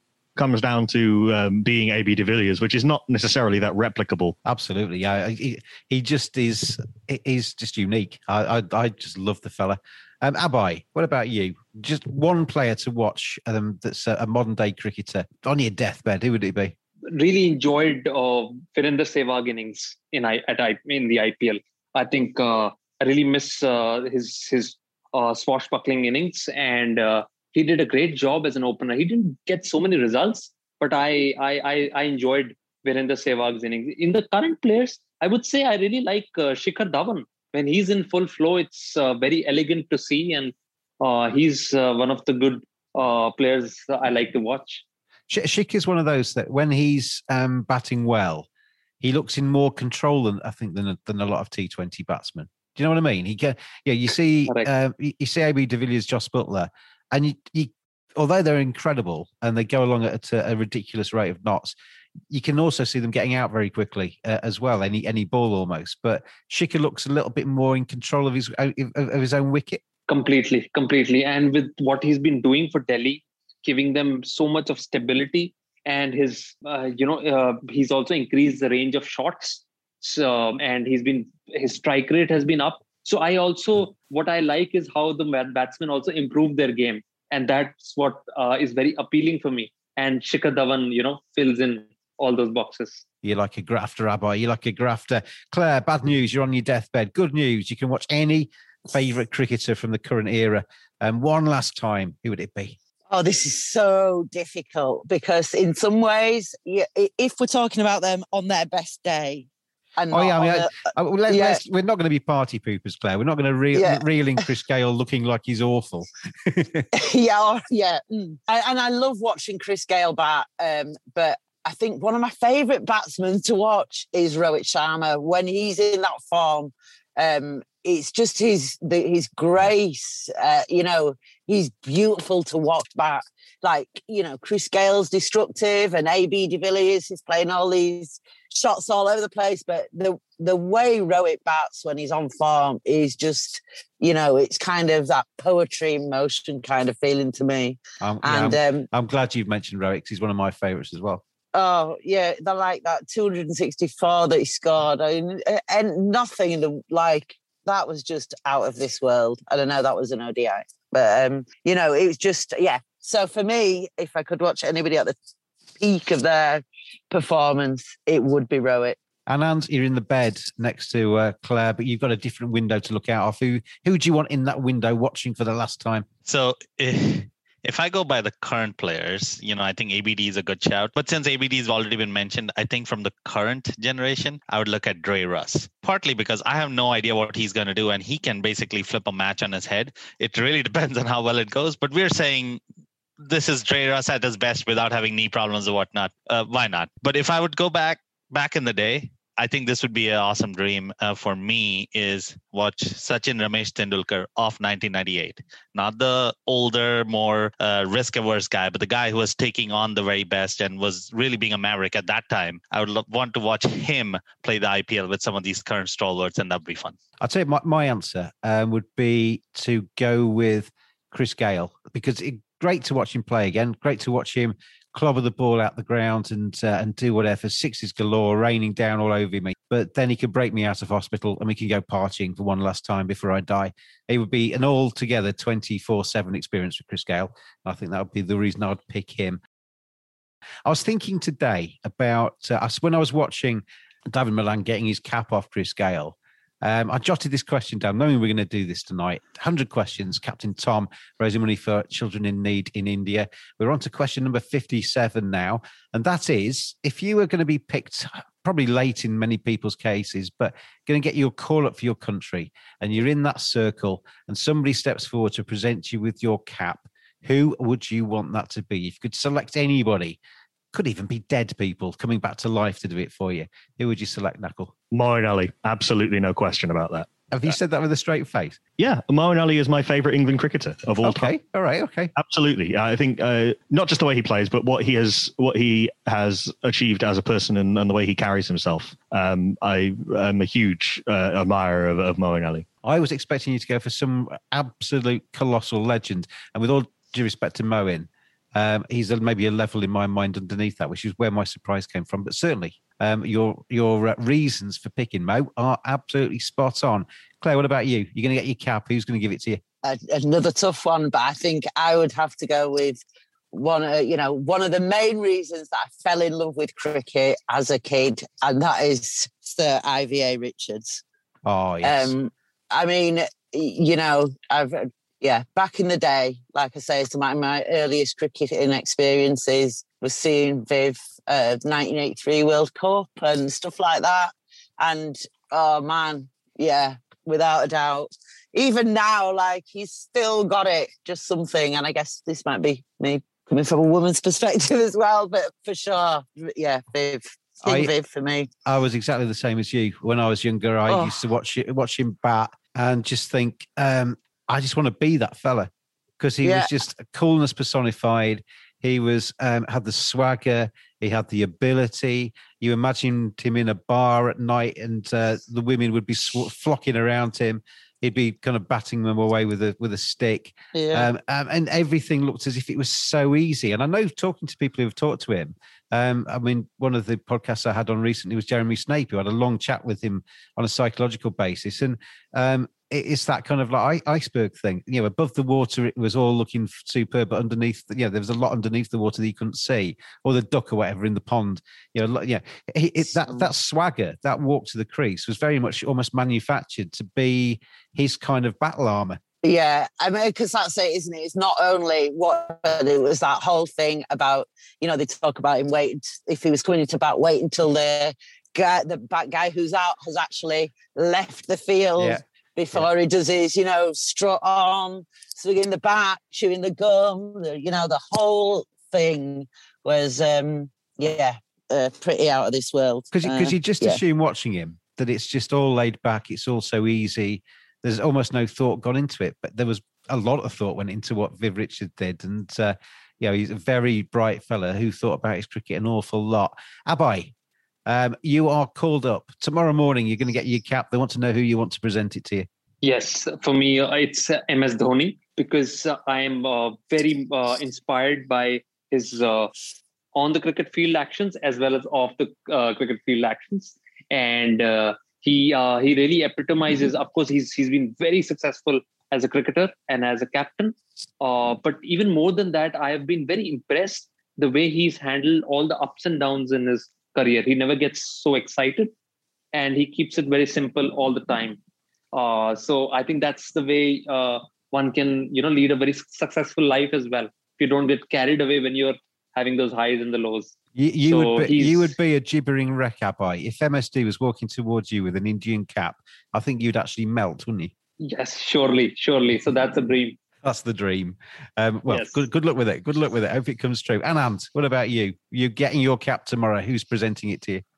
comes down to um, being AB de Villiers, which is not necessarily that replicable. Absolutely, yeah. He, he just is. He's just unique. I, I, I just love the fella. Um, Abhay, what about you? Just one player to watch um, that's a, a modern day cricketer on your deathbed. Who would it be? Really enjoyed uh, Virender Sehwag innings in I at I, in the IPL. I think uh, I really miss uh, his his uh, swashbuckling innings, and uh, he did a great job as an opener. He didn't get so many results, but I I I, I enjoyed Virender Sehwag's innings. In the current players, I would say I really like uh, Shikhar Dhawan. When he's in full flow, it's very elegant to see, and he's one of the good players I like to watch. Shik is one of those that when he's um, batting well, he looks in more control than I think than than a lot of T Twenty batsmen. Do you know what I mean? He get yeah. You see, um, you see AB de Villiers, Jos Buttler, and you, you although they're incredible and they go along at a, a, ridiculous rate of knots, you can also see them getting out very quickly uh, as well. Any any ball almost, but Shikhar looks a little bit more in control of his of, of his own wicket. Completely, completely, and with what he's been doing for Delhi, giving them so much of stability, and his uh, you know uh, he's also increased the range of shots. So, and he's been his strike rate has been up so I also what I like is how the batsmen also improve their game, and that's what uh, is very appealing for me. And Shikhar Dhawan, you know, fills in all those boxes. You're like a grafter, Rabbi. You're like a grafter. Claire, bad news. You're on your deathbed. Good news. You can watch any favourite cricketer from the current era. And um, one last time, who would it be? Oh, this is so difficult because in some ways, if we're talking about them on their best day, and oh yeah, I mean, I, let, yeah. we're not going to be party poopers, Claire. We're not going to reel, yeah. reel in Chris Gayle looking like he's awful. yeah, oh, yeah, mm. I, and I love watching Chris Gayle bat. Um, but I think one of my favourite batsmen to watch is Rohit Sharma when he's in that form. Um, it's just his the, his grace. Uh, you know, he's beautiful to watch back. Like you know, Chris Gayle's destructive, and AB de Villiers is playing all these shots all over the place. But the the way Rohit bats when he's on form is just, you know, it's kind of that poetry in motion kind of feeling to me. Um, and yeah, I'm, um, I'm, glad you've mentioned because he's one of my favourites as well. Oh yeah, they're like that 264 that he scored. I mean, and nothing in the like that was just out of this world. I don't know, that was an ODI. But um, you know, it was just yeah. So for me, if I could watch anybody at the peak of their performance, it would be Rohit. And you're in the bed next to uh, Claire, but you've got a different window to look out of. Who who do you want in that window watching for the last time? So if, if I go by the current players, you know, I think ABD is a good shout. But since ABD has already been mentioned, I think from the current generation, I would look at Dre Russ. Partly because I have no idea what he's going to do, and he can basically flip a match on his head. It really depends on how well it goes. But we're saying this is Dre Russ at his best without having knee problems or whatnot. Uh, why not? But if I would go back back in the day, I think this would be an awesome dream uh, for me is watch Sachin Ramesh Tendulkar of 1998. Not the older, more uh, risk averse guy, but the guy who was taking on the very best and was really being a maverick at that time. I would lo- want to watch him play the IPL with some of these current stalwarts, and that would be fun. I'd say my, my answer um, would be to go with Chris Gayle because it, great to watch him play again. Great to watch him clobber the ball out the ground and uh, and do whatever. Sixes galore, raining down all over me. But then he could break me out of hospital and we can go partying for one last time before I die. It would be an altogether 24 7 experience with Chris Gayle. I think that would be the reason I'd pick him. I was thinking today about uh, when I was watching David Malan getting his cap off Chris Gayle. Um, I jotted this question down, knowing we're going to do this tonight. 100 questions. Captain Tom raising money for children in need in India. We're on to question number 57 now. And that is if you were going to be picked, probably late in many people's cases, but going to get your call up for your country, and you're in that circle, and somebody steps forward to present you with your cap, who would you want that to be? If you could select anybody, could even be dead people coming back to life to do it for you. Who would you select, Nakul? Moeen Ali. Absolutely no question about that. Have you said that with a straight face? Yeah, Ali is my favourite England cricketer of all time. Okay, time. all right, okay. Absolutely, I think uh, not just the way he plays, but what he has what he has achieved as a person and, and the way he carries himself. Um, I am a huge uh, admirer of, of Ali. I was expecting you to go for some absolute colossal legend, and with all due respect to Moeen, um, he's a, maybe a level in my mind underneath that, which is where my surprise came from. But certainly, um, your your uh, reasons for picking Mo are absolutely spot on. Claire, what about you? You're going to get your cap. Who's going to give it to you? a, another tough one, but I think I would have to go with one. Uh, you know, one of the main reasons that I fell in love with cricket as a kid, and that is Sir IVA Richards. Oh yes, Um, I mean, you know, I've uh, yeah, back in the day, like I say, some of my earliest cricketing experiences was seeing Viv uh, 1983 World Cup and stuff like that. And oh man, yeah, without a doubt. Even now, like he's still got it, just something. And I guess this might be me coming from a woman's perspective as well, but for sure, yeah, Viv. I- Viv for me. I was exactly the same as you. When I was younger, I Oh. used to watch watch him bat and just think, um, I just want to be that fella because he Yeah. was just coolness personified. He was um, had the swagger. He had the ability. You imagined him in a bar at night, and uh, the women would be sw- flocking around him. He'd be kind of batting them away with a with a stick, Yeah. um, um, and everything looked as if it was so easy. And I know talking to people who've talked to him, um, I mean, one of the podcasts I had on recently was Jeremy Snape, who had a long chat with him on a psychological basis, and um, it's that kind of like iceberg thing. You know, above the water it was all looking superb, but underneath, you know, there was a lot underneath the water that you couldn't see, or the duck or whatever in the pond. You know, yeah, it, it, that that swagger, that walk to the crease, was very much almost manufactured to be his kind of battle armor. Yeah, I mean, because that's it, isn't it? It's not only what but it was that whole thing about, you know, they talk about him waiting if he was coming into bat, wait until the guy, the bat guy who's out has actually left the field Yeah. Before he does his, you know, strut on, swinging the bat, chewing the gum. The, you know, the whole thing was, um yeah, uh, pretty out of this world. because because Uh, you just yeah. assume watching him that it's just all laid back it's all so easy there's almost no thought gone into it but there was a lot of thought went into what viv richard did and uh, you know he's a very bright fella who thought about his cricket an awful lot Abhay um, you are called up. Tomorrow morning you're going to get your cap. They want to know who you want to present it to you. Yes, for me, uh, it's uh, MS Dhoni because uh, I am uh, very uh, inspired by his uh, on the cricket field actions as well as off the cricket field actions, and he he really epitomizes. Of course, he's he's been very successful as a cricketer and as a captain, but even more than that, I have been very impressed the way he's handled all the ups and downs in his career. He never gets so excited, and he keeps it very simple all the time. Uh, so I think that's the way uh, one can, you know, lead a very successful life as well. If you don't get carried away when you're having those highs and the lows. you, you So would be you would be a gibbering wreck Abhay if msd was walking towards you with an indian cap i think you'd actually melt wouldn't you Yes, surely, surely. So that's a dream. That's the dream. Um, well, Yes. good good luck with it. Good luck with it. Hope it comes true. Anand, what about you? You're getting your cap tomorrow. Who's presenting it to you?